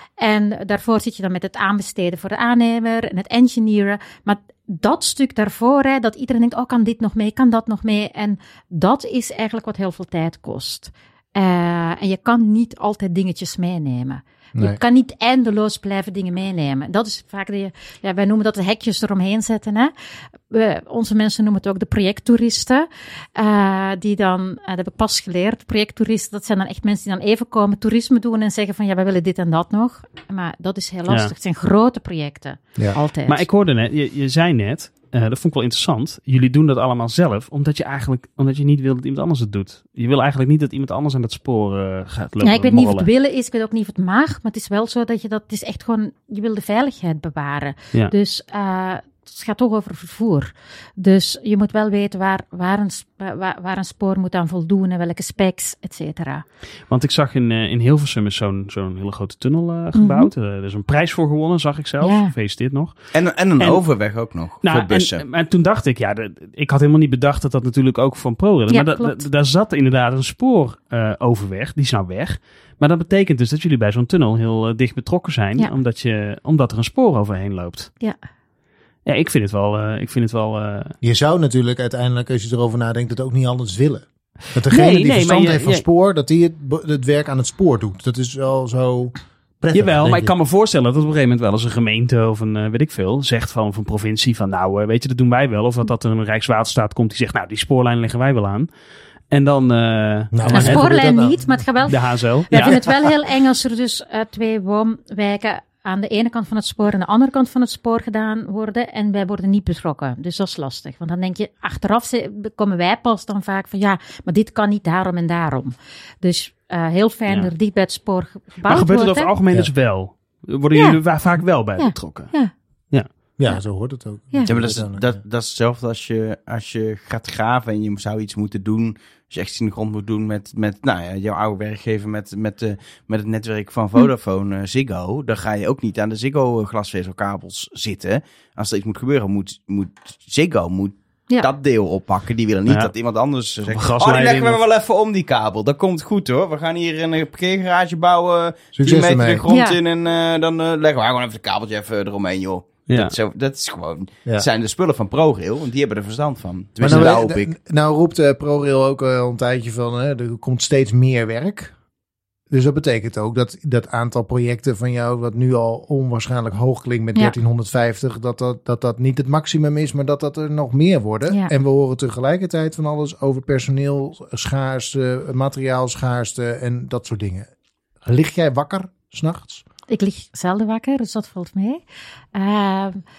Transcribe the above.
En daarvoor zit je dan met het aanbesteden voor de aannemer en het engineeren. Maar dat stuk daarvoor, hè, dat iedereen denkt, oh, kan dit nog mee, kan dat nog mee? En dat is eigenlijk wat heel veel tijd kost. Eh, en je kan niet altijd dingetjes meenemen. Nee. Je kan niet eindeloos blijven dingen meenemen. Dat is vaak de, ja, wij noemen dat de hekjes eromheen zetten. Hè? We, onze mensen noemen het ook de projecttoeristen. eh, die dan, eh, dat heb ik pas geleerd, projecttoeristen, dat zijn dan echt mensen die dan even komen toerisme doen en zeggen van ja, wij willen dit en dat nog. Maar dat is heel lastig. Ja. Het zijn grote projecten. Ja. Altijd. Maar ik hoorde net, je, je zei net, eh, dat vond ik wel interessant. Jullie doen dat allemaal zelf, omdat je eigenlijk, omdat je niet wil dat iemand anders het doet. Je wil eigenlijk niet dat iemand anders aan dat spoor eh, gaat lopen. Ja, ik weet niet of het willen is, ik weet ook niet of het mag, maar het is wel zo dat je dat, het is echt gewoon, je wil de veiligheid bewaren. Ja. Dus eh, het gaat toch over vervoer. Dus je moet wel weten waar, waar, een, waar, waar een spoor moet aan voldoen en welke specs, et cetera. Want ik zag in, eh, in Hilversum is zo'n zo'n hele grote tunnel eh, gebouwd. Eh, er is een prijs voor gewonnen, zag ik zelf. Ja. Gefeliciteerd nog. En, en een En- overweg ook nog, Nou, voor bussen. En, en toen dacht ik, ja, de- ik had helemaal niet bedacht dat dat natuurlijk ook van ProRail is. Ja, maar da- klopt. da- daar zat inderdaad een spoor eh, overweg, die is nou weg. Maar dat betekent dus dat jullie bij zo'n tunnel heel dicht betrokken zijn, Ja. omdat, je, omdat er een spoor overheen loopt. Ja. Ja, ik vind het wel, eh, ik vind het wel eh, Je zou natuurlijk uiteindelijk, als je erover nadenkt, het ook niet anders willen. Dat degene Nee, die nee, verstand je- heeft van je- spoor, dat die het, het werk aan het spoor doet. Dat is wel zo prettig. Jawel, maar ik kan me voorstellen dat op een gegeven moment wel eens een gemeente of een, eh, weet ik veel, zegt van of een provincie van nou, eh, weet je, dat doen wij wel. Of dat, dat er een Rijkswaterstaat komt die zegt, nou, die spoorlijn leggen wij wel aan. En dan eh, Nou, maar spoorlijn niet, maar het gaat wel de HSL. Ja. vinden het wel heel eng als er dus eh, twee woonwijken aan de ene kant van het spoor en de andere kant van het spoor gedaan worden en wij worden niet betrokken. Dus dat is lastig. Want dan denk je, achteraf ze- komen wij pas dan vaak van ja, maar dit kan niet daarom en daarom. Dus eh, heel fijn Ja. dat die bij het spoor gebouwd Maar gebeurt het over het algemeen Ja. dus wel? Worden Ja. jullie vaak wel bij Ja. betrokken? Ja. Ja, zo hoort het ook. Ja. Ja, maar dat is, dat, dat is hetzelfde als je, als je gaat graven en je zou iets moeten doen. Je echt in de grond moet doen met, met nou ja, jouw oude werkgever, met, met, de, met het netwerk van Vodafone, eh, Ziggo. Dan ga je ook niet aan de Ziggo glasvezelkabels zitten. Als er iets moet gebeuren, moet, moet Ziggo moet Ja. dat deel oppakken. Die willen niet Ja. dat iemand anders zegt, oh, die leggen we of- wel even om die kabel. Dat komt goed hoor. We gaan hier een eh, parkeergarage bouwen, 10 Succes meter ermee. de grond Ja. in en eh, dan eh, leggen we gewoon even het kabeltje even eromheen joh. Ja. Dat, zo, dat is gewoon, Ja. zijn de spullen van ProRail, want die hebben er verstand van. Maar Tenminste, nou, daar hoop ik. nou roept eh, ProRail ook eh, al een tijdje van, hè, er komt steeds meer werk. Dus dat betekent ook dat dat aantal projecten van jou, wat nu al onwaarschijnlijk hoog klinkt met Ja. 1350, dat dat, dat dat niet het maximum is, maar dat dat er nog meer worden. Ja. En we horen tegelijkertijd van alles over personeel, schaarste, materiaalschaarste en dat soort dingen. Lig jij wakker s'nachts? Ik lig zelden wakker, dus dat valt mee. Ehm,